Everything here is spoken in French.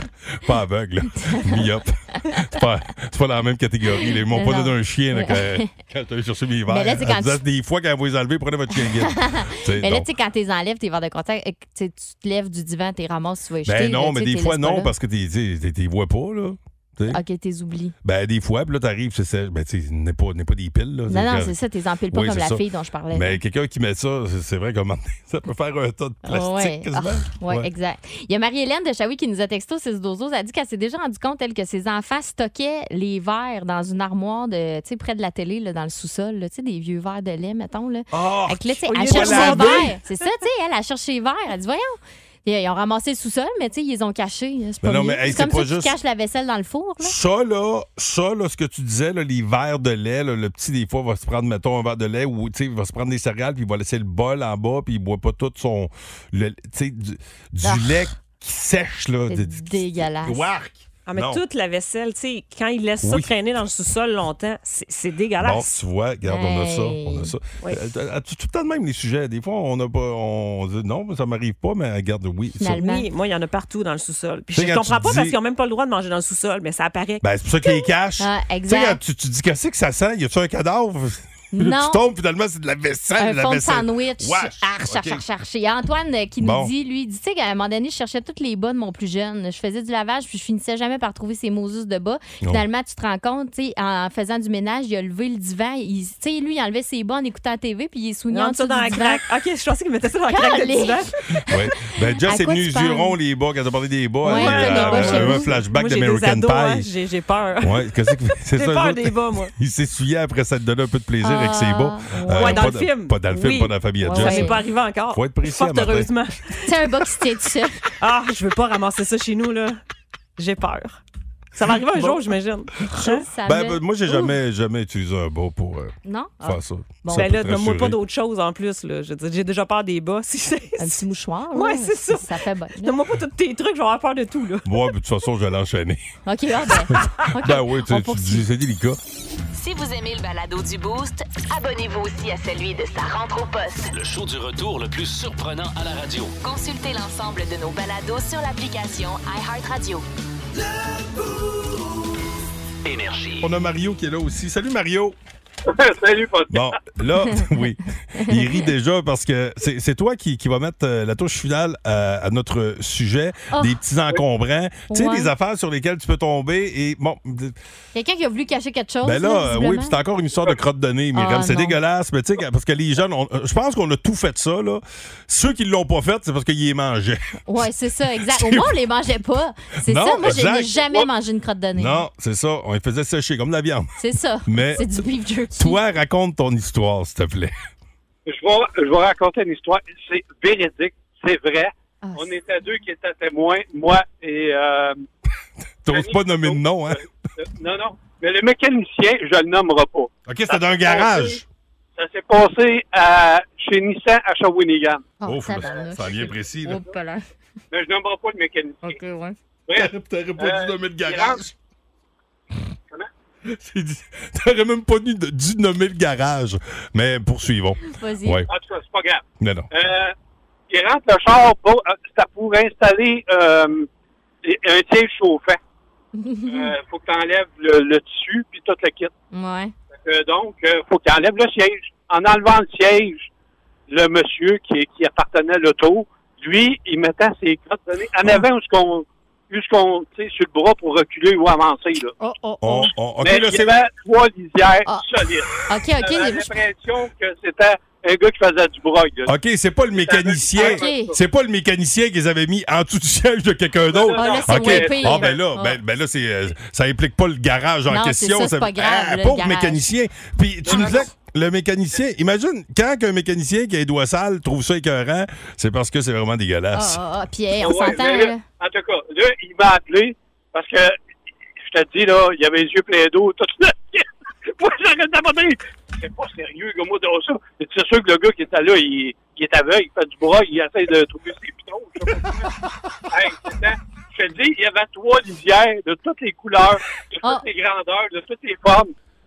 pas aveugle, là. myope. C'est pas, c'est pas dans la même catégorie. là. Ils m'ont Non, pas non. donné un chien là, quand, quand j'étais allé chercher mes verres. là, c'est Elle quand disait, tu- Des fois, quand vous les enlevez, prenez votre chien guide. Tu sais, Mais là, donc. tu sais, quand tu les enlèves, tes verres de contact, euh, tu sais, tu te lèves du divan, tu les ramasses, tu vas les jeter. ben là, non, tu mais sais, des t'es fois, laisses pas non, là. parce que t'es- t'es- t'es- t'es vois pas, là. Tu sais. OK, t'es oublié. Ben, des fois, puis là, t'arrives, c'est ça. Ben, tu sais, n'est pas, n'est pas des piles, là. Non, non, quand- c'est ça, t'es empiles pas Oui, comme c'est la ça. fille dont je parlais. Mais quelqu'un qui met ça, c'est- c'est vrai comment ça peut faire un tas de plastique Ah Ouais. quasiment. Oui, Ouais. exact. Il y a Marie-Hélène de Chaoui qui nous a texto 6 dozos. Elle dit qu'elle s'est déjà rendu compte, elle, que ses enfants stockaient les verres dans une armoire de, tu sais, près de la télé, là, dans le sous-sol. là. Tu sais, des vieux verres de lait, mettons. Là. Ah! Fait que là, tu sais, Au lieu elle de cherche ses laver. verres. C'est ça, tu sais, elle, elle cherche ses verres. Elle dit, voyons. Puis, euh, Ils ont ramassé le sous-sol, mais tu sais, ils les ont cachés. C'est pas Mais Ben non, mieux. mais, hey, C'est comme c'est pas si tu juste- caches la vaisselle dans le four. Là. Ça, là, ça, là, ce que tu disais, là, les verres de lait, là, le petit, des fois, va se prendre, mettons, un verre de lait ou, tu sais, il va se prendre des céréales, puis il va laisser le bol en bas, puis il boit pas tout son. le- tu sais, du, du Ah. lait qui sèche, là. C'est de- qui- dégueulasse. Ouark! Ah, mais Non. toute la vaisselle, tu sais, quand ils laissent ça Oui. traîner dans le sous-sol longtemps, c'est c'est Bon, dégueulasse. tu vois, regarde, on a ça, on a ça. Oui. Euh, euh, tout, tout le temps de même les sujets. Des fois, on n'a pas, on dit non, ça m'arrive pas, mais regarde, oui. ça. Finalement. Oui, moi, il y en a partout dans le sous-sol. Puis Tu sais, je quand comprends tu pas dis- parce qu'ils ont même pas le droit de manger dans le sous-sol, mais ça apparaît. Ben, c'est pour ça qu'ils les cachent. Ah, Tu sais, quand exact. tu, tu dis qu'est-ce que ça sent, y a-tu un cadavre? Non. tu tombes, finalement, c'est de la vaisselle. un de la fond de vaisselle. sandwich. Wesh, Arche, arche, ok. arche, arche. Il y a Antoine euh, qui Bon. nous dit, lui, il dit, tu sais, qu'à un moment donné, je cherchais toutes les bas de mon plus jeune. Je faisais du lavage, puis je finissais jamais par trouver ces Moses de bas. Non. Finalement, tu te rends compte, tu sais, en faisant du ménage, il a levé le divan. Il- Tu sais, lui, il enlevait ses bas en écoutant la TV, puis il est soumis en Non, ça dessous dans la du divan. craque. OK, je pensais qu'ils mettaient ça dans la craque hein. de Calé. divan. Ouais. Ben, Jess À est quoi venu tu parles? juron les bas quand t'as parlé des bas. Ouais, elle, t'as des euh, bas chez un vous. d'American Moi, j'ai des ados, hein, Pie. j'ai- j'ai peur. Ouais, qu'est-ce que c'est J'ai ça? peur eux des autres. bas, moi. Il s'essuyait après ça te donnait un peu de plaisir avec ses bas. Ah, ouais, dans Euh, pas le de- film. Pas dans le film, Oui. pas dans la famille à Ouais, Ça Jess. m'est pas arrivé encore. Faut être précis, Fort à matin. heureusement. Tu sais, un bas qui se tient tout seul. Ah, je veux pas ramasser ça chez nous, là. J'ai peur. Ça va arriver un jour, j'imagine. Hein? Ça Ben, me- ben, moi, j'ai jamais, jamais utilisé un bas pour euh, Non? Ah, faire ça. Bon. Ça Ben peut là, te donne-moi pas rassurer. d'autre chose en plus, là. Je veux dire, j'ai déjà peur des bas. Si c'est- un petit mouchoir. Ouais, là, c'est ça. Ça fait bon. là. Donne-moi pas tous tes trucs, je vais avoir peur de tout, là. Moi, de toute façon, je vais l'enchaîner. OK, ah, ben, OK. Ben oui, tu, On tu poursuit. dis, c'est délicat. Si vous aimez le balado du Boost, abonnez-vous aussi à celui de sa rentre au poste. Le show du retour le plus surprenant à la radio. Consultez l'ensemble de nos balados sur l'application iHeartRadio. Énergie. On a Mario qui est là aussi. Salut, Mario. Salut, Pascal. Bon, là, Ah, oui. Il rit déjà parce que c'est c'est toi qui, qui va mettre euh, la touche finale euh, à, à notre sujet, Oh. des petits encombrants. Tu sais, Ouais. des affaires sur lesquelles tu peux tomber et bon. d- Quelqu'un qui a voulu cacher quelque chose. Ben là, euh, oui, visiblement. puis c'est encore une histoire de crotte de nez, Myriam. Ah, c'est non. dégueulasse, mais tu sais, parce que les jeunes, on- euh, je pense qu'on a tout fait ça, là. Ceux qui l'ont pas fait, c'est parce qu'ils les mangeaient. Ouais, c'est ça, exact. Au moins, on les mangeait pas. C'est Non, ça. Moi, je exact. Oh. n'ai jamais mangé une crotte de nez. Non, c'est ça. On les faisait sécher comme de la viande. C'est ça. Mais C'est du beef jerky. toi, raconte ton histoire, s'il te plaît. Je vais, je vais raconter une histoire. C'est véridique, c'est vrai. Ah, On était deux qui étaient témoins, moi et... euh, T'oses pas nommer de nom, hein? euh, non, non. Mais le mécanicien, je le nommerai pas. OK, c'était dans un garage. Ça s'est passé à, chez Nissan à Shawinigan. oh, Ouf, ça tabarnouche. ça vient précis, là. Oh, pas là. Mais je nommerai pas le mécanicien. OK, ouais. Bref, T'aurais pas dû Euh, nommer le garage. Comment? T'aurais même pas dû, dû nommer le garage. Mais poursuivons. Vas-y. Ouais. en tout cas, c'est pas grave. Non, non. Euh, il rentre le char pour, euh, c'était pour installer euh, un siège chauffant. Mhm. Euh, faut que tu enlèves le, le tissu puis tout le kit. Ouais. Euh, donc, euh, faut qu'il enlève le siège. En enlevant le siège, le monsieur qui, qui appartenait à l'auto, lui, il mettait ses crottes de nez en avant où ce qu'on, où ce qu'on, tu sais, sur le bras pour reculer ou avancer, là. Oh, oh, oh. On- on- OK, Mais là, il y c'est... avait trois lisières Ah. solides. OK, OK. J'avais je- l'impression que c'était un gars qui faisait du brogue. là. OK, c'est pas le mécanicien. OK. C'est pas le mécanicien qu'ils avaient mis en dessous du siège de quelqu'un Ah, d'autre. là, c'est OK. way pire. Ah, ben là, ben, Ah. ben là c'est, euh, ça implique pas le garage en Non, c'est question. ça, c'est pas grave, Ah, le pauvre garage. mécanicien. Puis tu Non, me non, disais non. que le mécanicien, imagine, quand un mécanicien qui a les doigts sales trouve ça écœurant, c'est parce que c'est vraiment Ah, dégueulasse. ah, ah. Puis, hey, on Ouais, s'entend, mais là, là. En tout cas, là, il m'a appelé parce que, je te dis, là, il avait les yeux pleins d'eau, tout ça. Moi, j'arrête d'aborder. C'est pas sérieux, comme moi, dans ça. Mais C'est sûr que le gars qui était là, il, qui est aveugle, il fait du bras, il essaie de trouver ses pitons. je sais pas comment. Hey, c'était- je te dis, il y avait trois lisières de toutes les couleurs, de toutes Ah. les grandeurs, de toutes les formes.